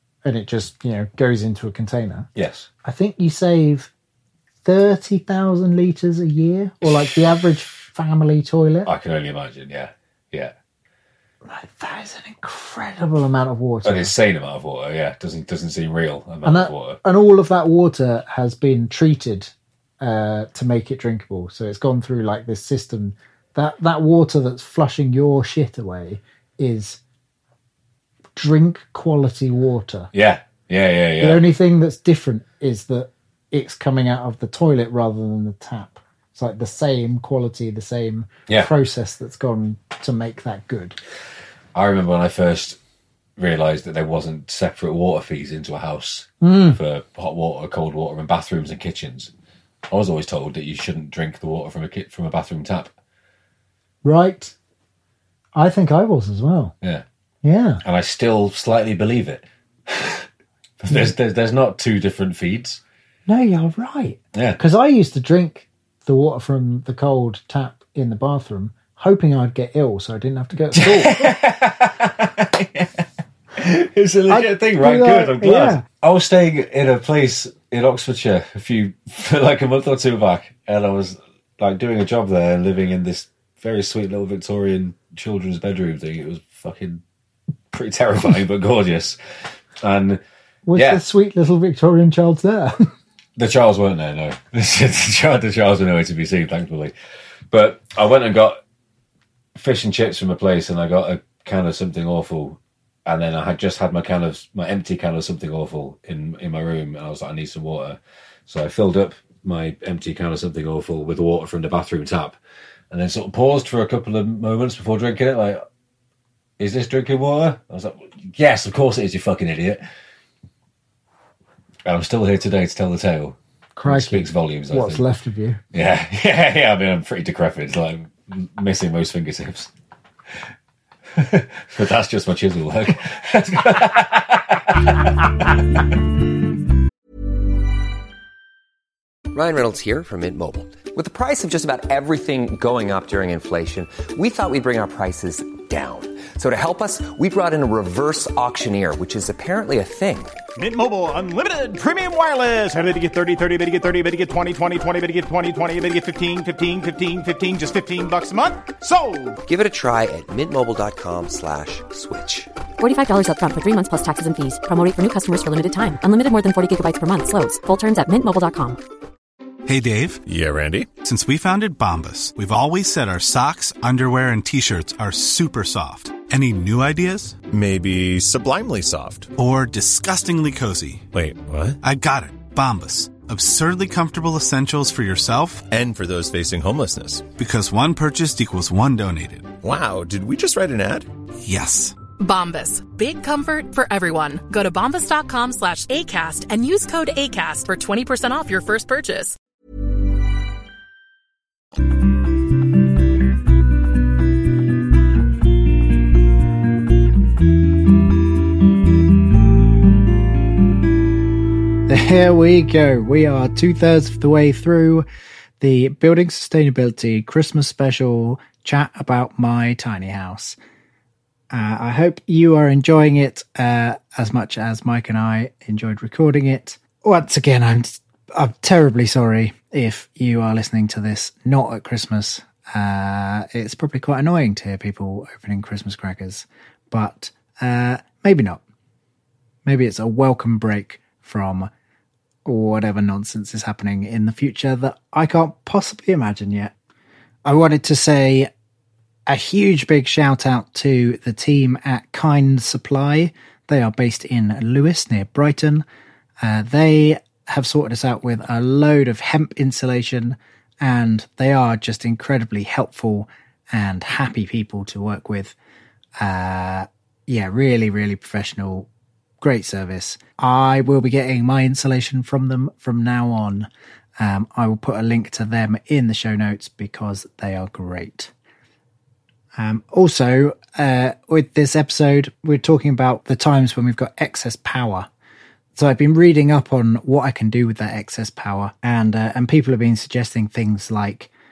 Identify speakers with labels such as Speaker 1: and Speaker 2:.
Speaker 1: and it just you know goes into a container.
Speaker 2: yes.
Speaker 1: I think you save thirty thousand liters a year, or like the average family toilet.
Speaker 2: I can only imagine. Yeah, yeah.
Speaker 1: Oh, Like, that is an incredible amount of water,
Speaker 2: An insane amount of water. Yeah, doesn't doesn't seem real amount
Speaker 1: and that,
Speaker 2: of water.
Speaker 1: and all of that water has been treated uh, to make it drinkable. So it's gone through like this system. That that water that's flushing your shit away is drink quality water.
Speaker 2: Yeah, yeah, yeah, yeah.
Speaker 1: The only thing that's different is that it's coming out of the toilet rather than the tap. It's like the same quality, the same
Speaker 2: Yeah.
Speaker 1: process that's gone to make that good.
Speaker 2: I remember when I first realised that there wasn't separate water fees into a house for hot water, cold water, and bathrooms and kitchens. I was always told that you shouldn't drink the water from a kit from a bathroom tap.
Speaker 1: Right? I think I was as well.
Speaker 2: Yeah,
Speaker 1: Yeah.
Speaker 2: and I still slightly believe it. But there's, there's there's not two different feeds.
Speaker 1: No, you're right.
Speaker 2: Yeah,
Speaker 1: Because I used to drink the water from the cold tap in the bathroom, hoping I'd get ill so I didn't have to go to school.
Speaker 2: it's a legit
Speaker 1: I-
Speaker 2: thing, right?
Speaker 1: yeah,
Speaker 2: Good. I'm glad.
Speaker 1: yeah.
Speaker 2: I was staying in a place in Oxfordshire a few for like a month or two back, and I was like doing a job there and living in this very sweet little Victorian children's bedroom thing. It was fucking pretty terrifying but gorgeous. And
Speaker 1: Was
Speaker 2: Yeah.
Speaker 1: the sweet little Victorian child there?
Speaker 2: the Charles weren't there, no. the Charles the Charles were nowhere to be seen, thankfully. But I went and got fish and chips from a place, and I got a can of something awful, and then I had just had my can of my empty can of something awful in in my room, and I was like, I need some water, so I filled up my empty can of something awful with water from the bathroom tap, and then sort of paused for a couple of moments before drinking it, like. Is this drinking water? I was like, yes, of course it is, you fucking idiot. And I'm still here today to tell the tale. It
Speaker 1: Crikey.
Speaker 2: speaks volumes. I
Speaker 1: What's
Speaker 2: think.
Speaker 1: left of you?
Speaker 2: Yeah, yeah, yeah. I mean, I'm pretty decrepit, like m- missing most fingertips. but that's just my chisel work.
Speaker 3: Ryan Reynolds here from Mint Mobile. With the price of just about everything going up during inflation, we thought we'd bring our prices down. So to help us, we brought in a reverse auctioneer, which is apparently a thing.
Speaker 4: Mint Mobile unlimited premium wireless. Ready to get 30, 30, bet you get 30, bet you get 20, 20, 20, bet you get 20, 20, bet you get 15, 15, 15, 15 just 15 bucks a month. So,
Speaker 3: Give it a try at mintmobile.com slash switch.
Speaker 5: $45 upfront for three months plus taxes and fees. Promo rate for new customers for limited time. Unlimited more than 40 gigabytes per month. Slows. Full terms at mintmobile.com.
Speaker 6: Hey, Dave.
Speaker 7: Yeah, Randy.
Speaker 6: Since we founded Bombus, we've always said our socks, underwear, and t shirts are super soft. Any new ideas?
Speaker 7: Maybe sublimely soft.
Speaker 6: Or disgustingly cozy?
Speaker 7: Wait, what?
Speaker 6: I got it. Bombus. Absurdly comfortable essentials for yourself
Speaker 7: And for those facing homelessness.
Speaker 6: because one purchased equals one donated.
Speaker 7: Wow, did we just write an ad?
Speaker 6: Yes.
Speaker 8: Bombas. Big comfort for everyone. Go to bombas.com slash ACAST and use code ACAST for 20% off your first purchase.
Speaker 1: There we go. We are two thirds of the way through the Building Sustainability Christmas special chat about my tiny house. Uh, I hope you are enjoying it uh, as much as Mike and I enjoyed recording it. Once again, I'm I'm terribly sorry if you are listening to this not at Christmas. Uh, it's probably quite annoying to hear people opening Christmas crackers, but uh, maybe not. Maybe it's a welcome break from whatever nonsense is happening in the future that I can't possibly imagine yet. I wanted to say a huge big shout out to the team at Kind Supply. They are based in Lewis near Brighton. Uh, they have sorted us out with a load of hemp insulation, and they are just incredibly helpful and happy people to work with. Uh, yeah, really, really professional. Great service. I will be getting my insulation from them from now on. Um, I will put a link to them in the show notes because they are great. Um, also, uh, with this episode, we're talking about the times when we've got excess power. So I've been reading up on what I can do with that excess power, and uh, and people have been suggesting things like